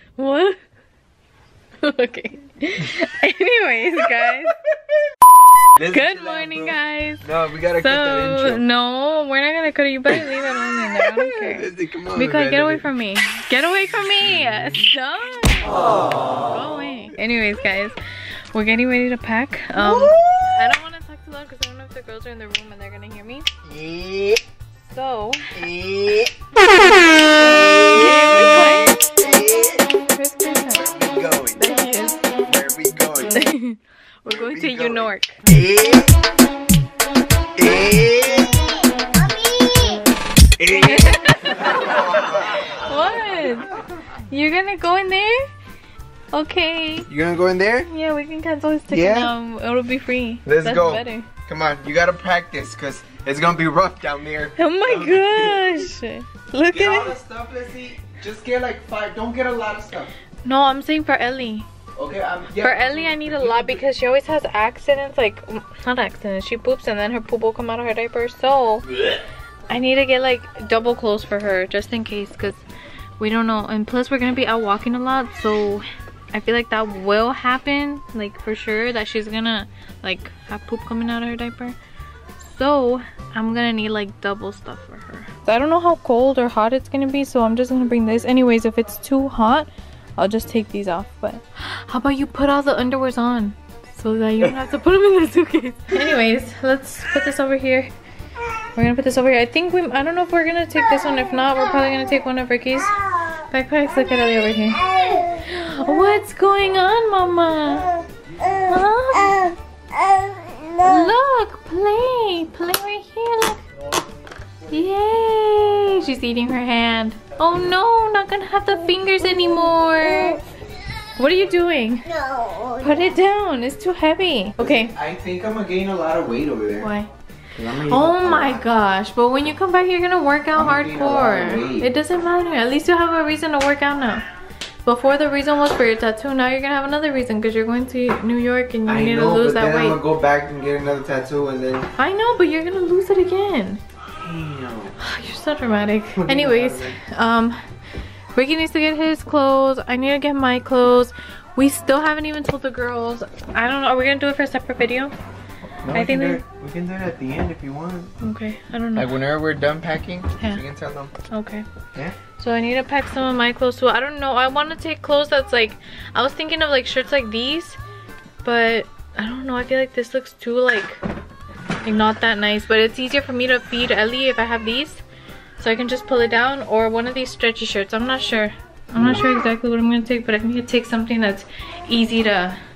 What? okay. Anyways, guys. Good morning, guys. No, we gotta cut that intro. no, we're not gonna cut it. You better leave it on in there. I don't care. Because get away from me. Get away from me. Stop. Go away. Anyways, guys, we're getting ready to pack. Um, I don't want to talk too loud because I don't know if the girls are in the room and they're gonna hear me. Eh, So, eh, We're going to going? Unork. Eh, eh, eh. What? You're gonna go in there? Okay. You're gonna go in there? Yeah, we can cancel his ticket Yeah? It'll be free. Let's That's go. better. Come on, you gotta practice because it's gonna be rough down there. Oh my gosh. Look Get all at the it. stuff, let's see. Just get like five. Don't get a lot of stuff. No, I'm saying for Ellie. Okay, I'm. Yeah, For Ellie, I need a lot because she always has accidents. Like, not accidents. She poops and then her poop will come out of her diaper. So, I need to get like double clothes for her just in case because we don't know. And plus, we're going to be out walking a lot. So, I feel like that will happen. Like, for sure that she's going to like have poop coming out of her diaper. So, I'm going to need like double stuff for her. I don't know how cold or hot it's going to be. So, I'm just going to bring this. Anyways, if it's too hot, I'll just take these off. But how about you put all the underwears on? So that you don't have to put them in the suitcase. Anyways, let's put this over here. We're gonna put this over here. I think we, I don't know if we're gonna take this one. If not, we're probably gonna take one of Ricky's backpacks. Look at Ellie over here. What's going on, Mama? Huh? Look, play. Play right here. Look. Yay! She's eating her hand. Oh no, not gonna have the fingers anymore. What are you doing? No. Put it down. It's too heavy. Okay. I think I'm gonna gain a lot of weight over there. Why? 'Cause I'm gonna eat Oh my lot. gosh. But when you come back, you're gonna work out I'm gonna gain a lot of hardcore. It doesn't matter. At least you have a reason to work out now. Before the reason was for your tattoo, now you're gonna have another reason because you're going to New York and you I need know, to lose but that then I'm gonna go back and get another tattoo and then. I know, but you're gonna lose it again. Damn. You're so dramatic. What do you Anyways, um, Ricky needs to get his clothes. I need to get my clothes. We still haven't even told the girls. I don't know. Are we gonna do it for a separate video? No, I we think can do it, we can do it at the end if you want. Okay, I don't know. Like whenever we're done packing, Yeah. you can tell them. Okay. Yeah. So I need to pack some of my clothes too. I don't know. I want to take clothes that's like, I was thinking of like shirts like these, but I don't know. I feel like this looks too like, like not that nice. But it's easier for me to feed Ellie if I have these, so I can just pull it down or one of these stretchy shirts. I'm not sure. I'm not sure exactly what I'm gonna take, but I need to take something that's easy to